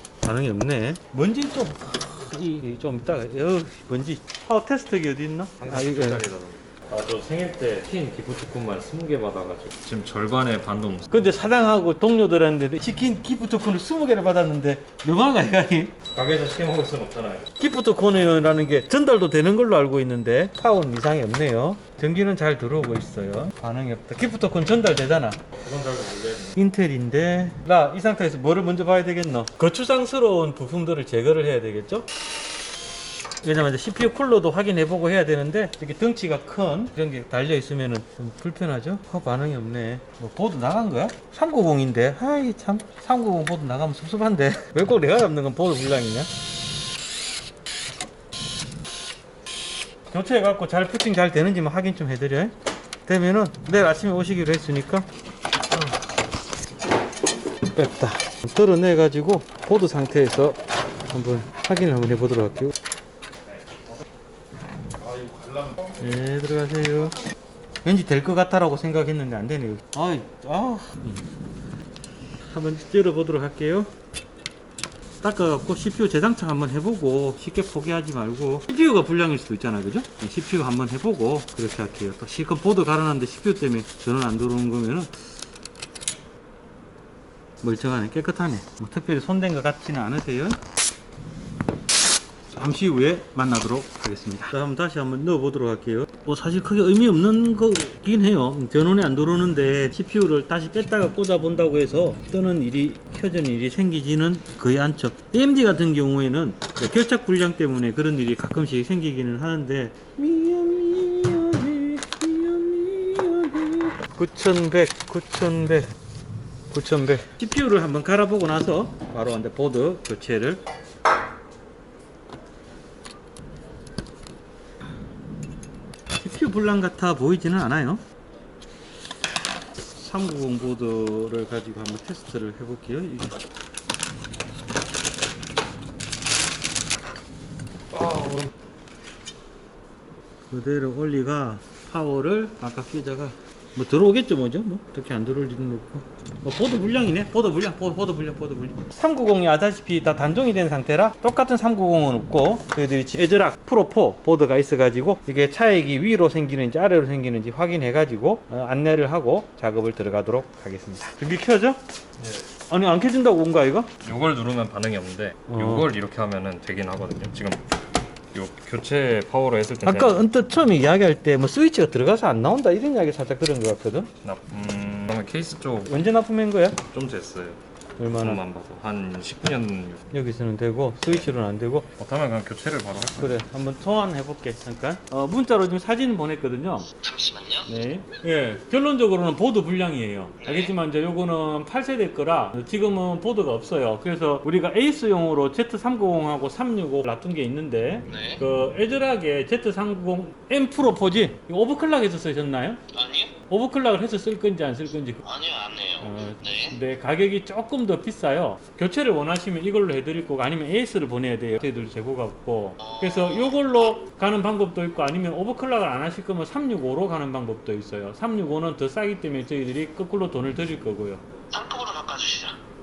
반응이 없네. 먼지 좀, 이, 이좀 이따가, 여 먼지. 파워 테스트기 어디 있나? 아, 이거. 아저 생일 때킨 기프트콘만 20개 받아가지고 지금 절반의 반도 못 근데 사장하고 동료들한테 치킨 기프트콘을 20개를 받았는데, 너무한가, 이거? 가게에서 시켜 먹을 순 없잖아요 기프트콘이라는 게 전달도 되는 걸로 알고 있는데, 파워는 이상이 없네요. 전기는 잘 들어오고 있어요. 반응이 없다. 기프트콘 전달되잖아. 그건 잘 모르겠네 인텔인데, 나 이 상태에서 뭐를 먼저 봐야 되겠노? 거추장스러운 부품들을 제거를 해야 되겠죠? 왜냐면 이제 CPU 쿨러도 확인해보고 해야 되는데 이렇게 덩치가 큰 이런 게 달려 있으면은 좀 불편하죠? 어, 반응이 없네. 뭐 보드 나간 거야? 390인데, 아이 참, 390 보드 나가면 섭섭한데 왜 꼭 내가 잡는 건 보드 불량이냐? 교체해갖고 잘 부팅 잘 되는지만 확인 좀 해드려. 되면은 내일 아침에 오시기로 했으니까 뺐다. 덜어내 가지고 보드 상태에서 한번 확인을 한번 해보도록 할게요. 네, 들어가세요. 왠지 될 것 같다라고 생각했는데 안 되네요. 아이, 아. 한번 열어보도록 할게요. 닦아갖고 CPU 재장착 한번 해보고 쉽게 포기하지 말고 CPU가 불량일 수도 있잖아요 그죠? 네, CPU 한번 해보고 그렇게 할게요 또 실컷 보드 갈아놨는데 CPU 때문에 전원 안 들어오는 거면은 멀쩡하네. 깨끗하네. 뭐 특별히 손댄 것 같지는 않으세요? 잠시 후에 만나도록 하겠습니다. 자 한번 다시 한번 넣어 보도록 할게요. 뭐 사실 크게 의미 없는 거긴 해요. 전원이 안 들어오는데 CPU를 다시 뺐다가 꽂아 본다고 해서 뜨는 일이 켜지는 일이 생기지는 거의 않죠 AMD 같은 경우에는 결착 불량 때문에 그런 일이 가끔씩 생기기는 하는데 미안 미안해 미안 미안해 9100 9100 9100 CPU를 한번 갈아보고 나서 바로 안돼 보드 교체를. CPU 불량 같아 보이지는 않아요. 390 보드를 가지고 한번 테스트를 해볼게요. 그대로 올리가 파워를 아까 끼자가 뭐 들어오겠죠 뭐죠? 뭐 어떻게 안 들어올 리는 없고. 어, 보드 불량이네. 보드 불량. 보드, 보드 불량 보드 불량. 390이 아다시피 다 단종이 된 상태라 똑같은 390은 없고 저희들이 에즈락 프로4 보드가 있어 가지고 이게 차액이 위로 생기는지 아래로 생기는지 확인해 가지고 어, 안내를 하고 작업을 들어가도록 하겠습니다. 전기 켜져? 아니 안 켜진다고 온 거야 이거? 요걸 누르면 반응이 없는데 어. 요걸 이렇게 하면은 되긴 하거든요. 지금 요 교체 파워로 했을 때 아까 언뜻 처음에 이야기할 때 뭐 스위치가 들어가서 안 나온다 이런 이야기 살짝 들은 것 같거든 나, 음, 그러면 케이스 쪽 좀 언제 납품한 거야? 됐어요 얼마나? 저만 봐도 한 19년 여기서는 되고 스위치로는 안 되고 못하면 그냥 교체를 바로 할 거예요 그래 한번 소환해 볼게 잠깐 어, 문자로 지금 사진 보냈거든요 잠시만요. 네. 예 결론적으로는 보드 불량이에요 알겠지만 이제 요거는 8세대 거라 지금은 보드가 없어요 그래서 우리가 에이스용으로 Z390하고 365 놔둔 게 있는데 네. 그 에즈락의 Z390 M 프로 4G 이거 오버클락 해서 쓰셨나요? 아니요? 오버클락을 해서 쓸 건지 안 쓸 건지 아니요, 안 해요. 어, 네. 네, 가격이 조금 더 비싸요. 교체를 원하시면 이걸로 해드릴 거고 아니면 AS를 보내야 돼요. 저희들 재고가 없고. 그래서 이걸로 가는 방법도 있고 아니면 오버클락을 안 하실 거면 365로 가는 방법도 있어요. 365는 더 싸기 때문에 저희들이 거꾸로 돈을 드릴 거고요. 상급으로 바꿔주시죠.